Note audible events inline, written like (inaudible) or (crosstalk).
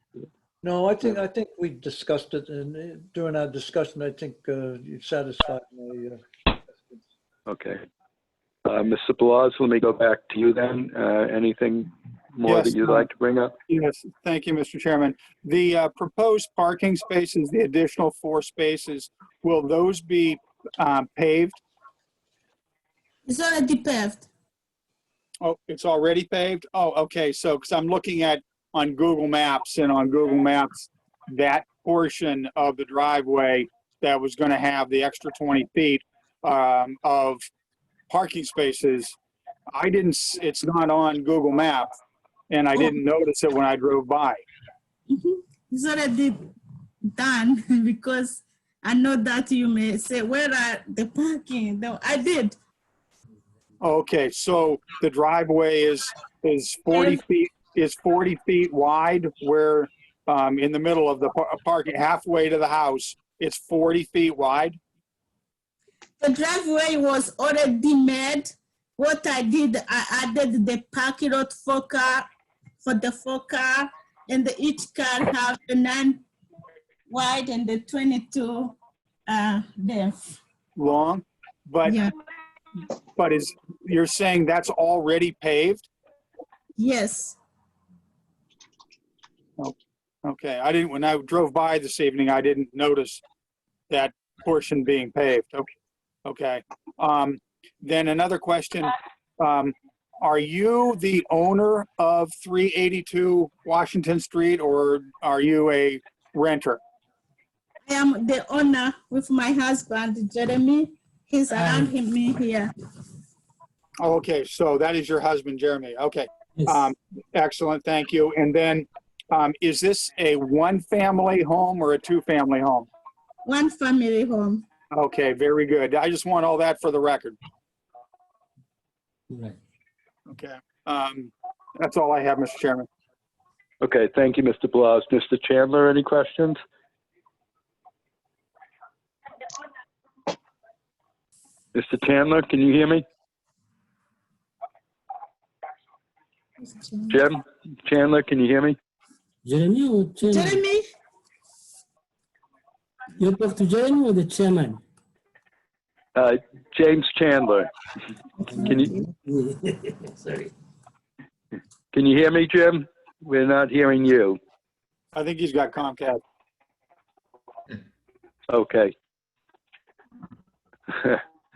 No, I think, I think we discussed it and uh, during our discussion, I think uh, you satisfied my, uh, Okay. Uh, Mr. Blas, let me go back to you then. Uh, Anything more Yes, that you'd um, like to bring up? Yes, thank you, Mr. Chairman. The uh, proposed parking spaces, the additional four spaces, will those be um, paved? It's already paved. Oh, it's already paved? Oh, okay, so, because I'm looking at, on Google Maps, and on Google Maps, that portion of the driveway that was going to have the extra 20 feet um, of parking spaces, I didn't, s- it's not on Google Maps, and I didn't notice it when I drove by. Mhm. It's already done (laughs) because I know that you may say, where are the parking? No, I did. Okay, so the driveway is, is 40 feet, is 40 feet wide where, um, in the middle of the par- parking, halfway to the house, it's 40 feet wide? The driveway was already made. What I did, I added the parking lot for car, for the four car, and the- each car have the nine wide and the twenty-two, uh, depth. long, but, Yeah, but is, you're saying that's already paved? yes. Okay, I didn't, when I drove by this evening, I didn't notice that portion being paved. Okay, okay. Um, then another question, um, are you the owner of 382 Washington Street or are you a renter? I am the owner with my husband, Jeremy. He's around him, me here. Oh, okay, so that is your husband, Jeremy. Okay, um, excellent, thank you. And then, um, is this a one-family home or a two-family home? One family home. Okay, very good. I just want all that for the record. Okay. Um, that's all I have, Mr. Chairman. Okay, thank you, Mr. Blas. Mr. Chandler, any questions? Mr. Chandler, can you hear me? Jim? Chandler, can you hear me? Jeremy or chairman? Jeremy, You talk to Jeremy or the chairman? Uh, James Chandler, can you, Sorry. can you hear me, Jim? We're not hearing you. I think he's got Comcast. Okay. (laughs) I